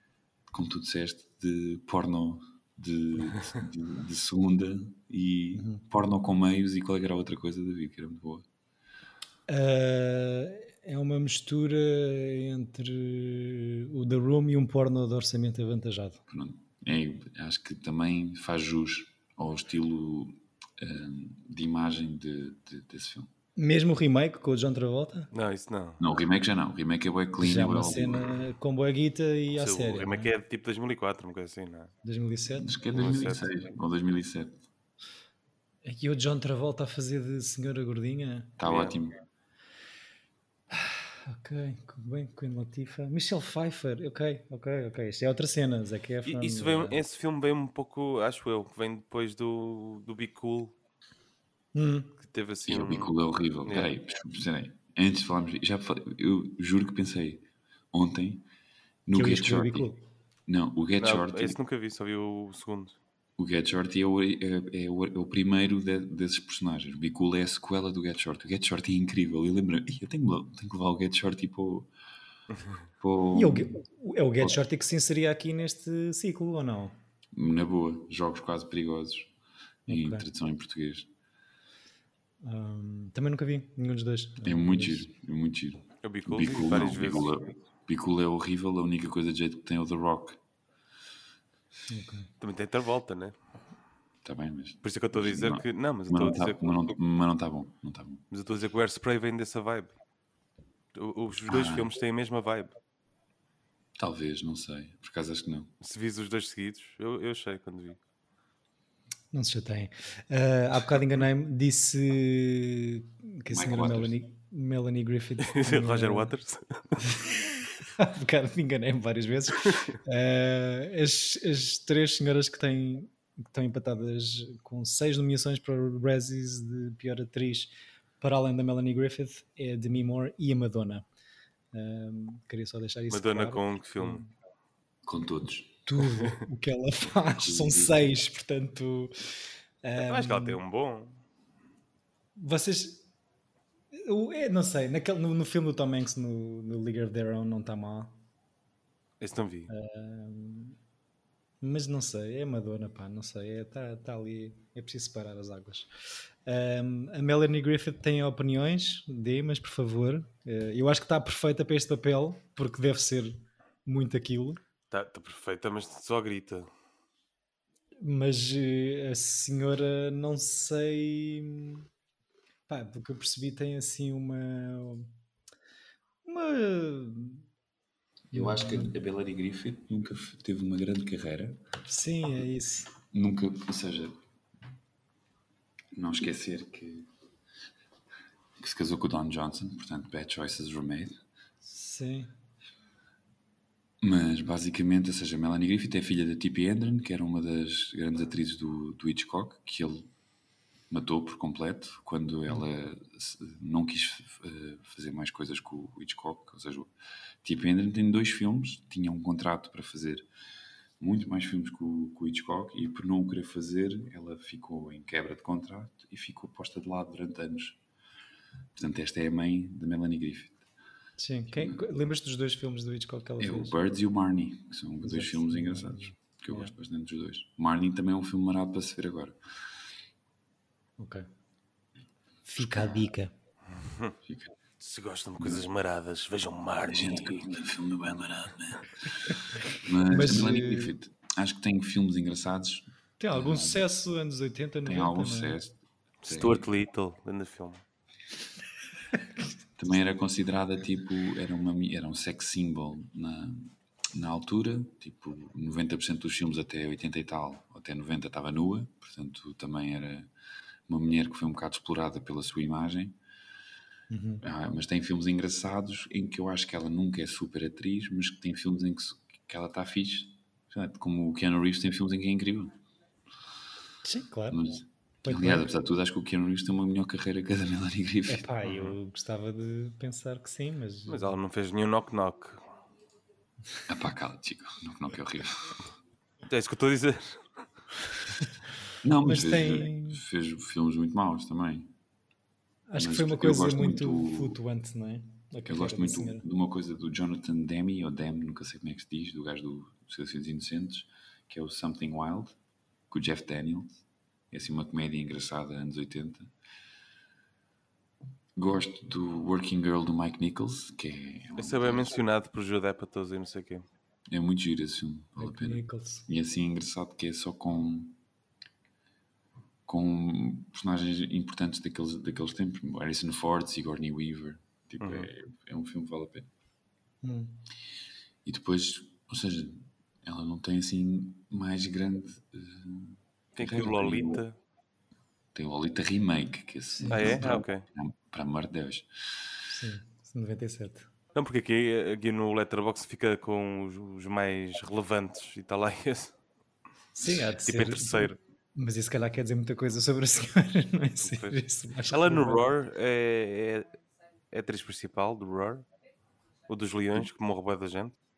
como tu disseste, de porno de, de- de segunda e porno com meios e qual é que era a outra coisa, David, que era muito boa. Ah, é uma mistura entre o The Room e um porno de orçamento avantajado. Pronto. É, acho que também faz jus ao estilo hum, de imagem de- de- desse filme. Mesmo o remake com o John Travolta? Não, isso não. Não, o remake já não. O remake é bem clean. já é é uma bué cena com boa guita e à Se o série. remake é tipo 2004, uma coisa assim, não é? 2007. Acho que é 2006 ou 2007. Aqui É o John Travolta a fazer de senhora gordinha. Está Yeah. Tá ótimo. Ok, que bem, Queen Latifah. Michelle Pfeiffer, ok, ok, ok. Isto é outra cena, Zac Efron. E- Isso vem, eh, esse filme vem um pouco, acho eu, que vem depois do, do Be Cool, Hum, que teve assim. E o um- Biculo é horrível. Yeah. Peraí, peraí. Antes de falarmos. Já falei- eu juro que pensei ontem no que eu ia Get escolher o Shorty. Bicudo. Não, o Get Não, Shorty. esse nunca vi, só vi o segundo. O Get Shorty é o, é, é o, é o primeiro de- desses personagens. O Biculo é a sequela do Get Shorty. O Get Shorty é incrível. Eu lembro. Ih, Eu tenho, que le- tenho que levar o Get Shorty para o. para o- E é o, Ge- é o Oh. Get Shorty que se inseria aqui neste ciclo, ou não? Na boa. Jogos quase perigosos. Em Ok. tradução em português. Hum, também nunca vi nenhum dos dois. É muito giro, é muito giro. O Be Cool, vi Bicul várias não, vezes. Bicul é, Bicul é horrível, a única coisa de jeito que tem é o The Rock. Ok. Também tem Travolta, né? Está Tá bem, mas. Por isso é que eu estou a dizer Não. que. Não, mas eu Mas estou não a dizer está que. tá bom, não está bom. Mas eu estou a dizer que o Airspray vem dessa vibe. O- Os dois Ah. filmes têm a mesma vibe. Talvez, não sei. Por acaso acho que não. Se vis os dois seguidos, eu, eu achei quando vi. Não se chateiem. Ah, há bocado enganei-me, disse que a Mike senhora Waters. Melanie, Melanie Griffith. Roger tinha- Waters. Há bocado me enganei-me várias vezes. Ah, as, as três senhoras que têm que estão empatadas com seis nomeações para o Razzies de pior atriz, para além da Melanie Griffith, é a Demi Moore e a Madonna. Ah, queria só deixar isso Madonna claro. Hum, com um que filme? Com todos. tudo o que ela faz. São seis, portanto. Uhum. ah, Eu acho que ela tem hum. um bom. Vocês. Eu, é, não sei, naquele, no, no filme do Tom Hanks, no, no League of Their Own, não está mal. Esse não vi. Mas não sei, é Madonna, pá, não sei, está é, tá- tá ali, é preciso separar as águas. Ahm, a Melanie Griffith tem opiniões, dê, mas por favor, eh, eu acho que está perfeita para este papel, porque deve ser muito aquilo. Está tá perfeita, mas só grita. Mas eh, a senhora, não sei. Pá, do que eu percebi, tem assim uma. Uma. Eu acho que a Melanie Griffith nunca f- teve uma grande carreira. Sim, é isso. Nunca, ou seja, não esquecer que, que se casou com o Don Johnson, portanto, bad choices were made. Sim. Mas basicamente, ou seja, Melanie Griffith é filha da Tippi Hedren, que era uma das grandes atrizes do, do Hitchcock, que ele matou por completo quando ela se- não quis eh, fazer mais coisas com o Hitchcock. Ou seja, o Tippi Hedren tem dois filmes, tinha um contrato para fazer muito mais filmes com, o- com o Hitchcock e por não o querer fazer, ela ficou em quebra de contrato e ficou posta de lado durante anos. Portanto, esta é a mãe da Melanie Griffith. Sim. Quem, lembras-te dos dois filmes do Hitchcock que ela É o fez? Birds e o Marnie, que são dois Exato. filmes engraçados, que eu Yeah. gosto bastante dos dois. Marnie também é um filme marado para se ver agora. Ok. Fica a dica. Fica. Se gostam de coisas maradas, vejam A Margin. gente que o filme é bem marado, né? Mas, Mas, a Melanie eh, Griffith, acho que tem filmes engraçados, Tem algum sucesso anos 80, 90? tem algum não é? sucesso. Tem- Stuart Little, grande filme. Também era considerada tipo, era, uma, mi- era um sex symbol na, na altura, tipo 90% dos filmes até 80 e tal, até 90 estava nua, portanto também era uma mulher que foi um bocado explorada pela sua imagem. Uhum. Ah, mas tem filmes engraçados em que eu acho que ela nunca é super atriz, mas que tem filmes em que, su- que ela está fixe. Sei lá, Como o Keanu Reeves tem filmes em que é incrível. Sim, claro. Mas, Tá é Pois é. aliás, bem. apesar de tudo, acho que o Keanu Reeves tem uma melhor carreira que a da Melanie Griffith. Epá, eu gostava de pensar que sim, Uhum. mas. Mas ela não fez nenhum knock-knock. Ah pá, cala, Chico. Não, não que é horrível. É isso que eu estou a dizer. Não, mas, Mas fez, tem- fez filmes muito maus também. Acho que Mas foi uma eu coisa gosto muito, muito- flutuante, não é? A Eu carreira gosto da muito senhora. de uma coisa do Jonathan Demme, ou Demme, nunca sei como é que se diz, do gajo do Silêncios Inocentes, que é o Something Wild, com o Jeff Daniels. É assim uma comédia engraçada, anos 80. Gosto do Working Girl do Mike Nichols, que é, é um- Esse é bem mencionado por Jude Apatow e não sei o quê. é muito giro esse filme, vale a Jack pena. Nicholson. E assim é engraçado que é só com com personagens importantes daqueles, daqueles tempos, Harrison Ford, Sigourney Weaver. Tipo, Uhum. é, é um filme que vale a pena. Hum. E depois, ou seja, ela não tem assim mais grande. eh, Tem é que Tem o Lolita. Tem o Lolita Remake, que esse. Ah, é? para, Ah, ok. para amor de Deus. Sim, 97. Não, porque aqui, aqui no Letterboxd fica com os, os mais relevantes e está lá esse. Sim, há de Tipo, ser. é terceiro. Mas isso, se calhar, quer dizer muita coisa sobre a senhora, não é? Sim, Pois. isso, acho que Ela no não. Roar é, é- é a atriz principal do Roar. Ou dos Leões, que morre bué da gente.